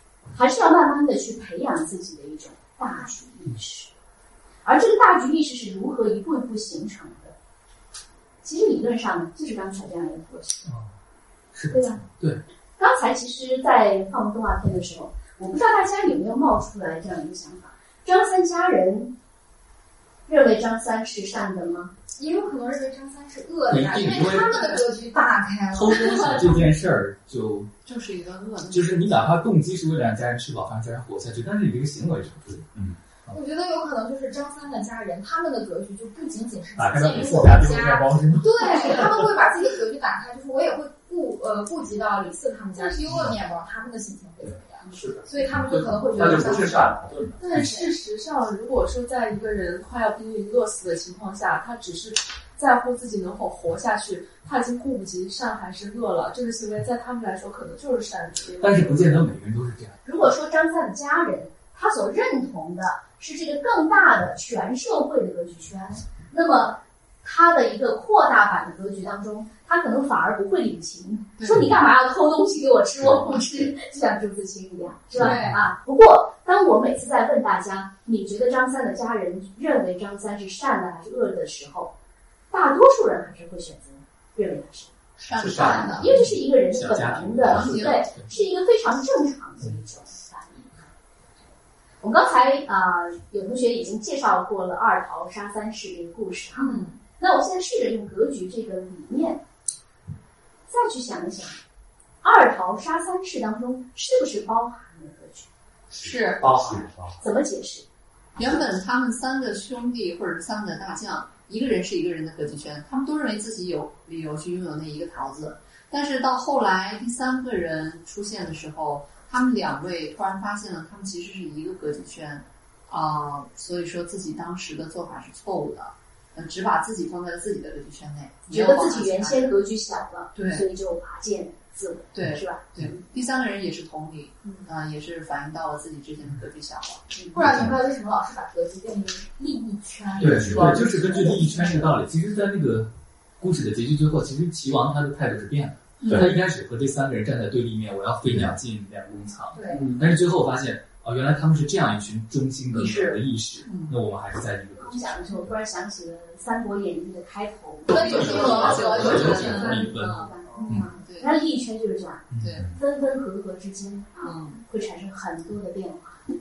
还是要慢慢的去培养自己的一种大局意识。而这个大局意识是如何一步一步形成的？其实理论上就是刚才这样一个过程，啊，是对吧？对，刚才其实，在看我们动画片的时候，我不知道大家有没有冒出来这样一个想法：张三家人认为张三是善的吗？也有可能认为张三是恶的呀，一因定为不会他们的格局大开了。偷东西这件事儿就就是一个恶的，就是你哪怕动机是为了让家人吃饱饭、家人活下去，但是你这个行为是不对的。我觉得有可能就是张三的家人，他们的格局就不仅仅是打开到限给于自我己家们丢个面家，包是吗？对，他们会把自己的格局打开，就是我也会顾呃顾及到李四他们家丢了面包，他们的心情会怎么样？是的，所以 他们就可能会觉那得就不是善矛盾了。但事实上，如果说在一个人快要濒临饿死的情况下，他只是在乎自己能否活下去，他已经顾不及善还是恶了。这个行为在他们来说可能就是善的。但是不见得每个人都是这样。如果说张三的家人他所认同的是这个更大的全社会的格局圈，那么他的一个扩大版的格局当中，他可能反而不会领情，说你干嘛要偷东西给我吃，我不吃，就像朱自清一样，是吧？对啊，不过当我每次在问大家，你觉得张三的家人认为张三是善的还是恶的时候，大多数人还是会选择认为他是善是善善的，因为这是一个人的小本家能庭的，是对，是一个非常正常的一种反应。啊我们刚才啊、呃有同学已经介绍过了二桃杀三士这个故事啊，嗯，那我现在试着用格局这个理念，再去想一想，二桃杀三士当中是不是包含了格局？是包含怎么解释？原本他们三个兄弟或者三个大将，一个人是一个人的格局圈，他们都认为自己有理由去拥有那一个桃子。但是到后来第三个人出现的时候，他们两位突然发现了他们其实是一个格局圈，啊、所以说自己当时的做法是错误的，呃，只把自己放在自己的格局圈内，觉没得有自己往原其他人先格局小了，对所以就拔剑自刎，对是吧？对第三个人也是同理，嗯啊、也是反映到了自己之前的格局小了。不然明白为什么老是把格局变成利益圈，对是吧对，？就是根据利益圈这个道理。其实，在那个故事的结局最后，其实齐王他的态度是变了。对他一开始和这三个人站在对立面，我要飞鸟尽，两公藏。对但是最后发现，哦，原来他们是这样一群中心的意识的意识嗯。那我们还是在一个我们讲的时候，突然想起了《三国演义》的开头，那就是是和和和就之是间和一分嗯，嗯，对，那利益圈就是这样，嗯对分分合合之间啊，嗯。会产生很多的变化。